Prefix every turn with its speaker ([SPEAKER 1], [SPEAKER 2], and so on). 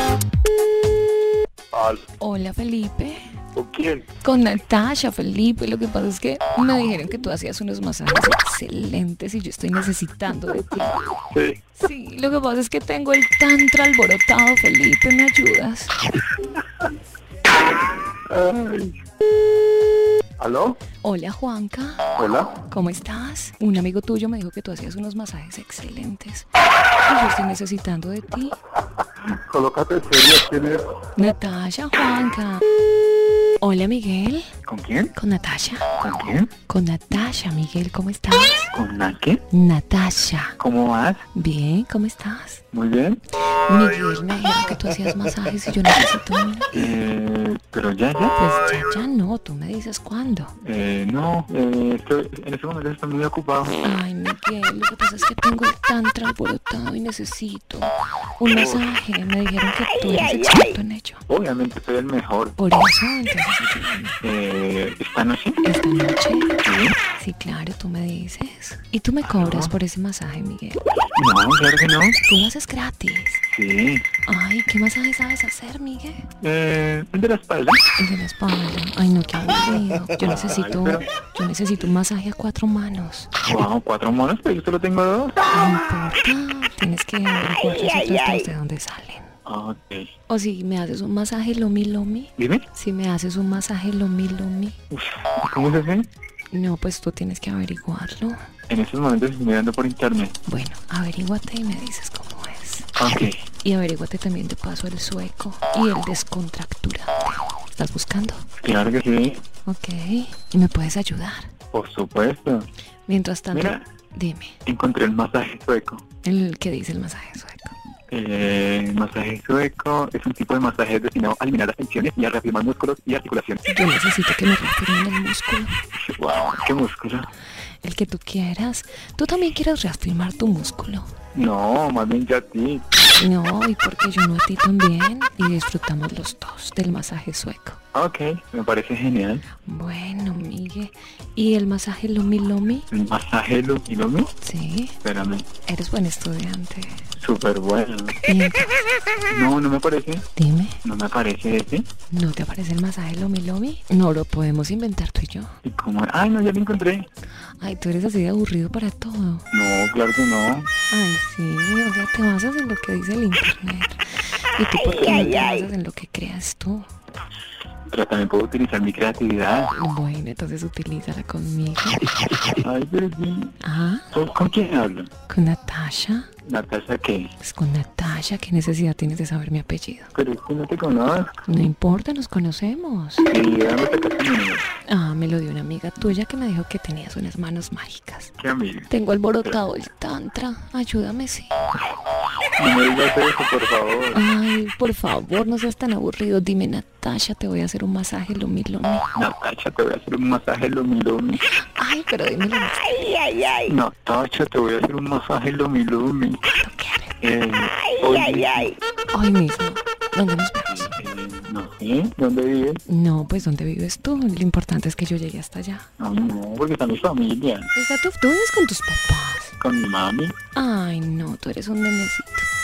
[SPEAKER 1] Al-
[SPEAKER 2] Hola Felipe,
[SPEAKER 1] ¿Con quién?
[SPEAKER 2] con Natasha Felipe, lo que pasa es que me dijeron que tú hacías unos masajes excelentes y yo estoy necesitando de ti.
[SPEAKER 1] Sí.
[SPEAKER 2] Sí, lo que pasa es que tengo el tantra alborotado Felipe, ¿me ayudas?
[SPEAKER 1] Ay. ¿Aló?
[SPEAKER 2] Hola Juanca,
[SPEAKER 1] ¿Hola?
[SPEAKER 2] ¿cómo estás? Un amigo tuyo me dijo que tú hacías unos masajes excelentes y yo estoy necesitando de ti.
[SPEAKER 1] Colócate en serio, ¿quién es?
[SPEAKER 2] Natasha, Juanca. Hola Miguel,
[SPEAKER 1] ¿Con quién?
[SPEAKER 2] con Natasha.
[SPEAKER 1] ¿Con quién?
[SPEAKER 2] Con Natasha, Miguel, ¿cómo estás?
[SPEAKER 1] ¿Con la qué?
[SPEAKER 2] Natasha.
[SPEAKER 1] ¿Cómo vas?
[SPEAKER 2] Bien, ¿cómo estás?
[SPEAKER 1] Muy bien.
[SPEAKER 2] Miguel me dijeron que tú hacías masajes y yo necesito uno.
[SPEAKER 1] Eh, pero ya, ya.
[SPEAKER 2] Pues ya, ya no, tú me dices cuándo.
[SPEAKER 1] Eh, no, eh, estoy- en este momento estoy muy ocupado.
[SPEAKER 2] Ay, Miguel, lo que pasa es que tengo el tantra alborotado y necesito un masaje. Me dijeron que tú eres experto en ello.
[SPEAKER 1] Obviamente soy el mejor.
[SPEAKER 2] Por eso, entonces, ayúdame.
[SPEAKER 1] Eh, ¿Esta noche?
[SPEAKER 2] esta noche. Sí, claro, tú me dices. Y tú me cobras por ese masaje, Miguel.
[SPEAKER 1] No, claro que no.
[SPEAKER 2] Tú lo haces gratis.
[SPEAKER 1] Sí.
[SPEAKER 2] Ay, ¿qué masaje sabes hacer, Miguel?
[SPEAKER 1] Eh, ¿el de la espalda?
[SPEAKER 2] El de la espalda. Ay, no, qué aburrido. Yo necesito, yo necesito un masaje a cuatro manos.
[SPEAKER 1] Wow, cuatro monos, pero yo solo tengo dos.
[SPEAKER 2] No importa, tienes que averiguar los otros dos de dónde salen.
[SPEAKER 1] Ah, Ok.
[SPEAKER 2] O si me haces un masaje lomi lomi.
[SPEAKER 1] Dime,
[SPEAKER 2] Si me haces un masaje lomi lomi.
[SPEAKER 1] ¿cómo se hace?
[SPEAKER 2] No, pues tú tienes que averiguarlo.
[SPEAKER 1] En estos momentos estoy mirando por internet.
[SPEAKER 2] Bueno, averíguate y me dices cómo es.
[SPEAKER 1] Ok.
[SPEAKER 2] Y averíguate también de paso el sueco y el descontracturante. ¿Estás buscando?
[SPEAKER 1] Claro que sí,
[SPEAKER 2] Ok. Y me puedes ayudar.
[SPEAKER 1] por supuesto.
[SPEAKER 2] Mientras tanto,
[SPEAKER 1] Mira.
[SPEAKER 2] dime,
[SPEAKER 1] Encontré el masaje sueco.
[SPEAKER 2] el que dice el masaje sueco.
[SPEAKER 1] Eh, El masaje sueco es un tipo de masaje destinado a eliminar las tensiones y a reafirmar músculos y articulaciones.
[SPEAKER 2] Yo necesito que me reafirmen el músculo.
[SPEAKER 1] ¡Wow! ¡Qué músculo!
[SPEAKER 2] El que tú quieras. Tú también quieres reafirmar tu músculo.
[SPEAKER 1] No, más bien ya a ti.
[SPEAKER 2] No, y porque yo no a ti también. Y disfrutamos los dos del masaje sueco.
[SPEAKER 1] Ok, me parece genial.
[SPEAKER 2] Bueno, Migue. ¿Y el masaje Lomi Lomi?
[SPEAKER 1] El masaje Lumi Lumi,
[SPEAKER 2] Sí,
[SPEAKER 1] espérame,
[SPEAKER 2] eres buen estudiante.
[SPEAKER 1] súper bueno.
[SPEAKER 2] Y entonces,
[SPEAKER 1] No, no me parece,
[SPEAKER 2] dime,
[SPEAKER 1] no me parece ese.
[SPEAKER 2] ¿no te aparece el masaje Lomi Lomi? No lo podemos inventar tú y yo.
[SPEAKER 1] ¿Y cómo era? ¡Ay, no, ya lo encontré!
[SPEAKER 2] Ay, tú eres así de aburrido para todo.
[SPEAKER 1] No, claro que no.
[SPEAKER 2] Ay, sí, o sea, te basas en lo que dice el internet. Y tú, ¿por qué no te basas en lo que creas tú?
[SPEAKER 1] Pero también puedo utilizar mi creatividad.
[SPEAKER 2] Bueno, entonces utilízala conmigo.
[SPEAKER 1] Ay, pero sí.
[SPEAKER 2] Ah,
[SPEAKER 1] ¿Con- ¿Con quién hablo?
[SPEAKER 2] con Natasha.
[SPEAKER 1] ¿Natasha qué?
[SPEAKER 2] Pues con Natasha, ¿qué necesidad tienes de saber mi apellido?
[SPEAKER 1] Pero es que no te conozco.
[SPEAKER 2] No importa, nos conocemos.
[SPEAKER 1] ¿Y de dónde sacaste mi número?
[SPEAKER 2] Ah, me lo dio una amiga tuya que me dijo que tenías unas manos mágicas.
[SPEAKER 1] ¿Qué amiga?
[SPEAKER 2] Tengo alborotado el tantra. Ayúdame, sí.
[SPEAKER 1] No me digas eso, por favor.
[SPEAKER 2] Ay, por favor, no seas tan aburrido. Dime, Natasha, te voy a hacer un masaje lomi lomi.
[SPEAKER 1] Natacha, te voy a hacer un masaje lumi-lumi.
[SPEAKER 2] Ay, pero dímelo más
[SPEAKER 1] Natacha, te voy a hacer un masaje lumi-lumi.
[SPEAKER 2] tanto que eres.
[SPEAKER 1] Eh, oye,
[SPEAKER 2] Hoy mismo. ¿Dónde nos vemos?
[SPEAKER 1] eh, no sé, ¿dónde vives?
[SPEAKER 2] No, pues, ¿dónde vives tú? Lo importante es que yo llegué hasta allá.
[SPEAKER 1] No, no, porque está mi familia.
[SPEAKER 2] Está tú, tú vives con tus papás.
[SPEAKER 1] Con mi mami.
[SPEAKER 2] Ay, no, tú eres un nenecito.